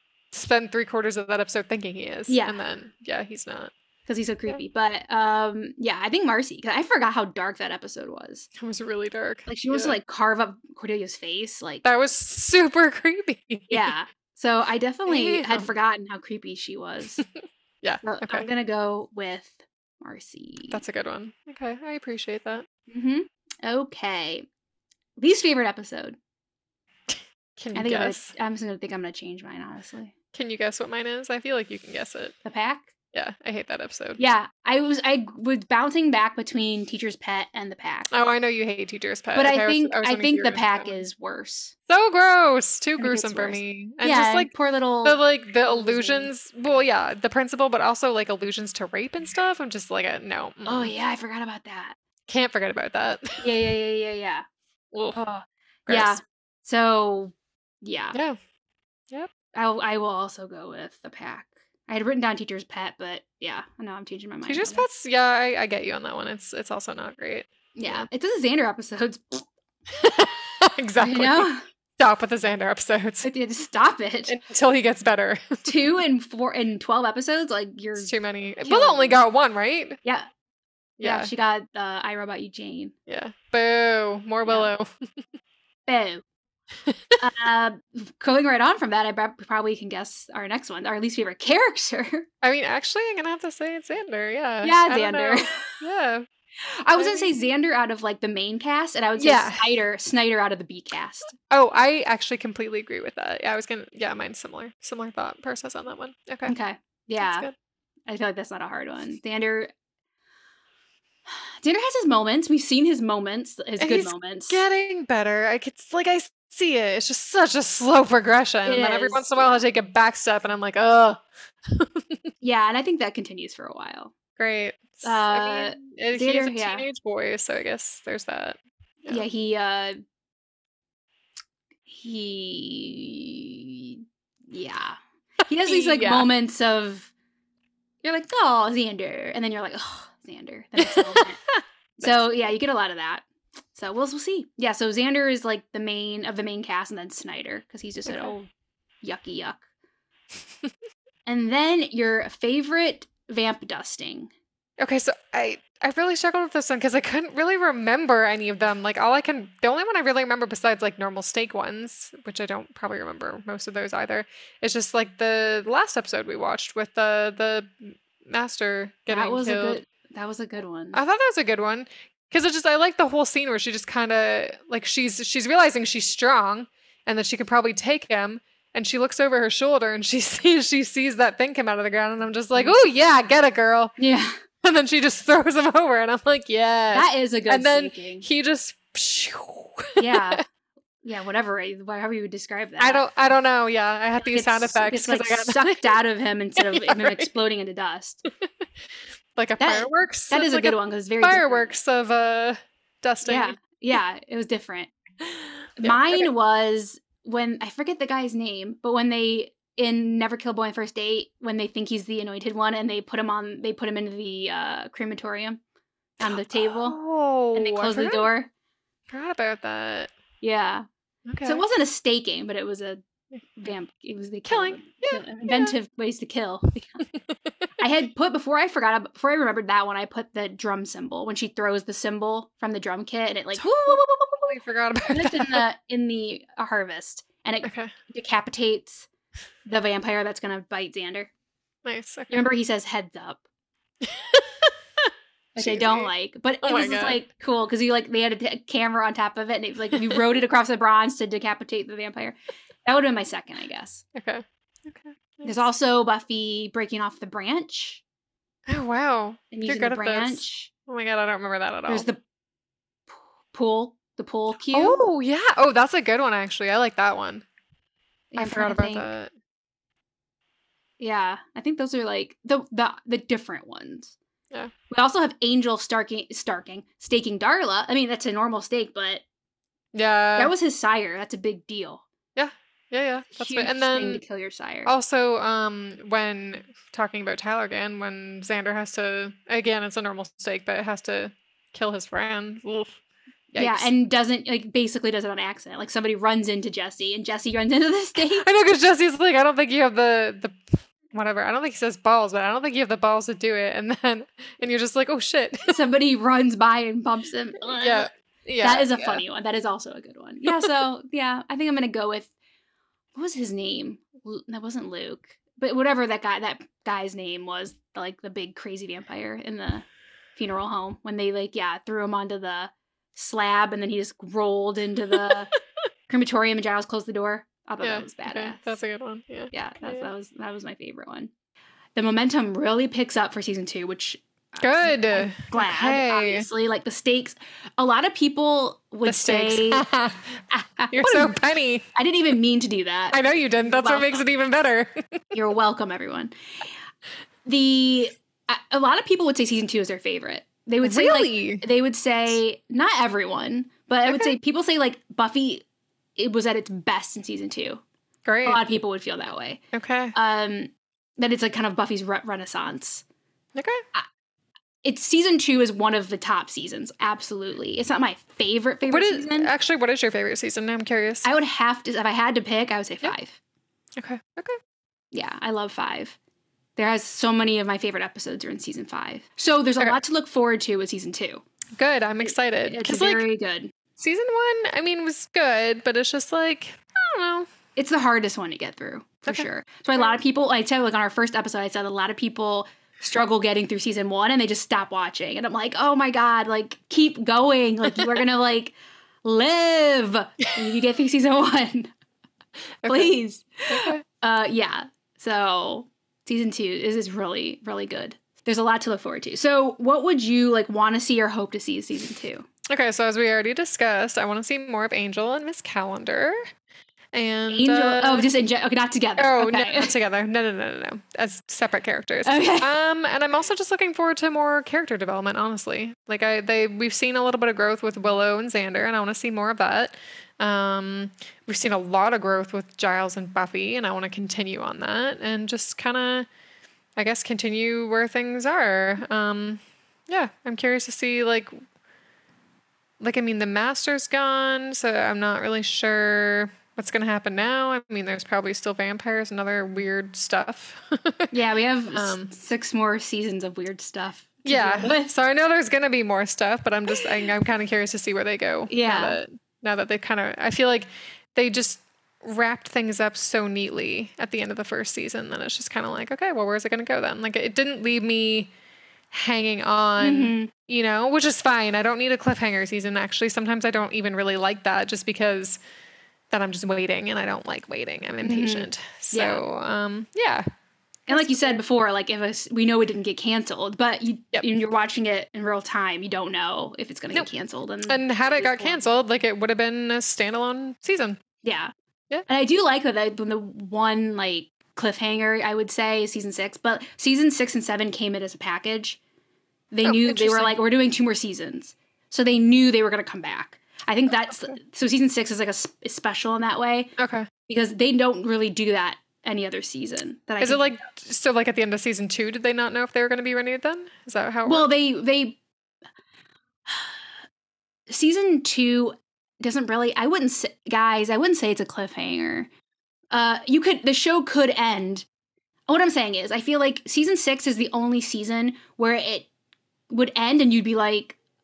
spend three quarters of that episode thinking he is. Yeah. And then yeah, he's not. because he's so creepy. But um, yeah, I think Marcy. Cause I forgot how dark that episode was. It was really dark. Like she wants Yeah. to like carve up Cordelia's face. Like That was super creepy. yeah. So I definitely had Damn. forgotten how creepy she was. Yeah, So okay. I'm gonna go with Marcy. That's a good one. Okay, I appreciate that. hmm okay. Least favorite episode. Can I think I'm, you gonna, guess? I'm just gonna think I'm gonna change mine honestly. Can you guess what mine is? I feel like you can guess it. The pack. Yeah, I hate that episode. Yeah, I was I was bouncing back between Teacher's Pet and the pack. Oh, I know you hate teacher's pet. but I was- think I, was wondering if think you the were gonna say pack that one. is worse. so gross, too think gruesome it's for worse. me, and yeah, just like poor little. the like the what was his name? allusions. Well, yeah, the principal, but also like allusions to rape and stuff. I'm just like, uh, no, oh mm, yeah, I forgot about that. can't forget about that. Yeah, yeah, yeah, yeah, yeah. Ugh, Oh, gross. yeah. Ah, So yeah, yeah, I'll, I will also go with the pack. I had written down teacher's pet, but yeah, I know I'm changing my mind. teacher's on that. pets. Yeah, I, I get you on that one. It's it's also not great. Yeah, it's the Xander episodes. exactly. You know, Stop with the Xander episodes I had to stop it. until he gets better. Two and four and twelve episodes, like you're. It's too many. killing Will only me. got one, right? Yeah, yeah, Yeah. She got uh, I Robot Eugene. Yeah. Boo. More Willow. Boo. uh, going right on from that, I prob- probably can guess our next one, our least favorite character. I mean, actually, I'm gonna have to say it's Xander. Yeah. yeah, I don't Xander. know. Yeah. I was gonna say Xander out of like the main cast, and I would say Yeah. Snyder Snyder out of the B cast. Oh, I actually completely agree with that. Yeah, I was gonna. Yeah, mine's similar. Similar thought process on that one. Okay. Okay, That's yeah, good. I feel like that's not a hard one. Xander. Xander has his moments. We've seen his moments, his And good he's moments. Getting better. I could like I see it. It's just such a slow progression. It and then every is, once in a while, I take a back step and I'm like, oh, Yeah, and I think that continues for a while. great. S- I Uh, mean, and theater, he's a yeah. teenage boy, so I guess there's that. Yeah. Yeah, he uh he yeah. He has these like Yeah. moments of you're like, oh Xander. And then you're like, oh Xander. The next moment. so yeah, you get a lot of that. So we'll we'll see. Yeah, so Xander is like the main of the main cast and then Snyder, because he's just an Okay. old yucky yuck. and then your favorite vamp dusting. Okay, so I I really struggled with this one because I couldn't really remember any of them. Like all I can, the only one I really remember besides like normal steak ones, which I don't probably remember most of those either, is just like the last episode we watched with the the master getting that was killed. a good that was a good one. I thought that was a good one because I just I like the whole scene where she just kind of like she's she's realizing she's strong and that she could probably take him. And she looks over her shoulder and she sees she sees that thing come out of the ground and I'm just like, Mhm. oh yeah, get it, girl. yeah. And then she just throws him over, and I'm like, yeah. That is a good And then sneaking. He just. yeah yeah whatever eh, however you would describe that I don't. I don't know. Yeah, I had these It's- sound effects it's like because I got sucked out of him instead of Yeah, him right. exploding into dust like a that- fireworks. That It's is a like good one because very different. Fireworks of uh dusting. yeah yeah it was different Yeah, mine okay. was when i forget the guy's name but when they in never kill a boy on first date when they think he's the anointed one and they put him on they put him into the uh crematorium on the table Oh, and they I close the forgot- door Forgot about that. yeah Okay. so it wasn't a staking but it was a vamp it was the killing. Yeah. inventive ways to kill. I had put before I forgot before I remembered that one. I put the drum symbol when she throws the symbol from the drum kit, and it like woo, woo, woo, woo, woo, Totally forgot woo, about and it's in that. the in the uh, harvest, and it Okay. decapitates the vampire that's gonna bite Xander. Nice. Okay. Remember, he says heads up, which I don't Cheesy. like, but Oh it my was just God. like cool because you like they had a t- camera on top of it, and it was like you rode it across the bronze to decapitate the vampire. That would have been my second, I guess. Okay. Okay. There's nice. also Buffy breaking off the branch. Oh wow. and You're using good the at those. branch. Oh my god, I don't remember that at all. There's the p- pool, the pool cue. Oh yeah. Oh, that's a good one actually. I like that one. I I'm forgot trying to about think. that. Yeah, I think those are like the the the different ones. Yeah. We also have Angel starking, starking, staking Darla. I mean, that's a normal stake, but Yeah. that was his sire. That's a big deal. yeah, yeah. That's Huge it. And thing to then Oh, kill your sire. also, um, when talking about Tyler again, when Xander has to again, it's a normal mistake, but it has to kill his friend. Oof. yeah, Yikes. and doesn't like basically does it on accident. Like somebody runs into Jesse, and Jesse runs into the stake. I know because Jesse's like, I don't think you have the the whatever. I don't think he says balls, but I don't think you have the balls to do it. And then and you're just like, oh shit. somebody runs by and bumps him. yeah. Yeah. that is a yeah. funny one. That is also a good one. Yeah. So yeah, I think I'm gonna go with what was his name? Lu- that wasn't Luke, but whatever that guy that guy's name was, like the big crazy vampire in the funeral home when they like yeah threw him onto the slab and then he just rolled into the crematorium and Giles closed the door. I thought Yeah, that was badass. okay, That's a good one. Yeah. yeah, that's, yeah. that was that was my favorite one. The momentum really picks up for season two, which I'm Good. uh, glad Okay. obviously like the stakes. A lot of people would Mistakes. say You're What so a- funny. I didn't even mean to do that. I know you didn't. That's what makes it even better. You're welcome, everyone. The a- a lot of people would say season two is their favorite. They would say like they would say not everyone, but I would Okay. say people say like Buffy it was at its best in season two. Great. A lot of people would feel that way. Okay. Um, that it's like kind of Buffy's re- renaissance. Okay. It's season two is one of the top seasons. Absolutely, it's not my favorite favorite What is season. actually what is your favorite season? I'm curious. I would have to if I had to pick, I would say Yeah. five. okay. Okay. Yeah, I love five. There has so many of my favorite episodes are in season five. So there's a Okay. lot to look forward to with season two. Good. I'm excited. It's Because like very good. season one, I mean, was good, but it's just like I don't know. It's the hardest one to get through for Okay. sure. So a lot of people, I said like on our first episode, I said a lot of people struggle getting through season one and they just stop watching. And I'm like, oh my god, like keep going. Like you are gonna like live when you get through season one, Okay. please. Okay. Uh, yeah. So season two is is really really good. There's a lot to look forward to. So what would you like want to see or hope to see in season two? Okay, so as we already discussed, I want to see more of Angel and Miss Calendar. And Angel. uh, oh, just in gen- okay, not together. Oh, no, okay. not together. No, no, no, no, no. As separate characters. Okay. Um, and I'm also just looking forward to more character development, honestly. Like I they we've seen a little bit of growth with Willow and Xander, and I want to see more of that. Um, we've seen a lot of growth with Giles and Buffy, and I want to continue on that and just kind of I guess continue where things are. Um, yeah, I'm curious to see like like I mean the master's gone, so I'm not really sure what's going to happen now. I mean, there's probably still vampires and other weird stuff. yeah, we have s- Um, six more seasons of weird stuff. to deal yeah. with. So I know there's going to be more stuff, but I'm just I'm, I'm kind of curious to see where they go. Yeah. Now that, now that they kind of I feel like they just wrapped things up so neatly at the end of the first season that it's just kind of like, okay, well, where's it going to go then? Like it didn't leave me hanging on Mhm. you know, which is fine. I don't need a cliffhanger season. Actually, sometimes I don't even really like that just because then I'm just waiting and I don't like waiting. Mm-hmm. I'm impatient. So, um, yeah. And like you said before, like if us we know it didn't get canceled, but you Yep. and you're watching it in real time, you don't know if it's going to Nope. get canceled. And, And had it got Cool. canceled, like it would have been a standalone season. yeah, Yeah. And I do like that I- when the one like cliffhanger I would say is season six, but season six and seven came in as a package. They Oh, knew they were interesting. like we're doing two more seasons, so they knew they were going to come back. I Oh, think that's so. Season six is like a s- is special in that way Okay. because they don't really do that any other season. That I Is can it like so? Like at the end of season two, did they not know if they were going to be renewed? Then is that how? It Well, they they season two doesn't really. I wouldn't say, guys. I wouldn't say it's a cliffhanger. Uh, you could the show could end. What I'm saying is, I feel like season six is the only season where it would end, and you'd be like,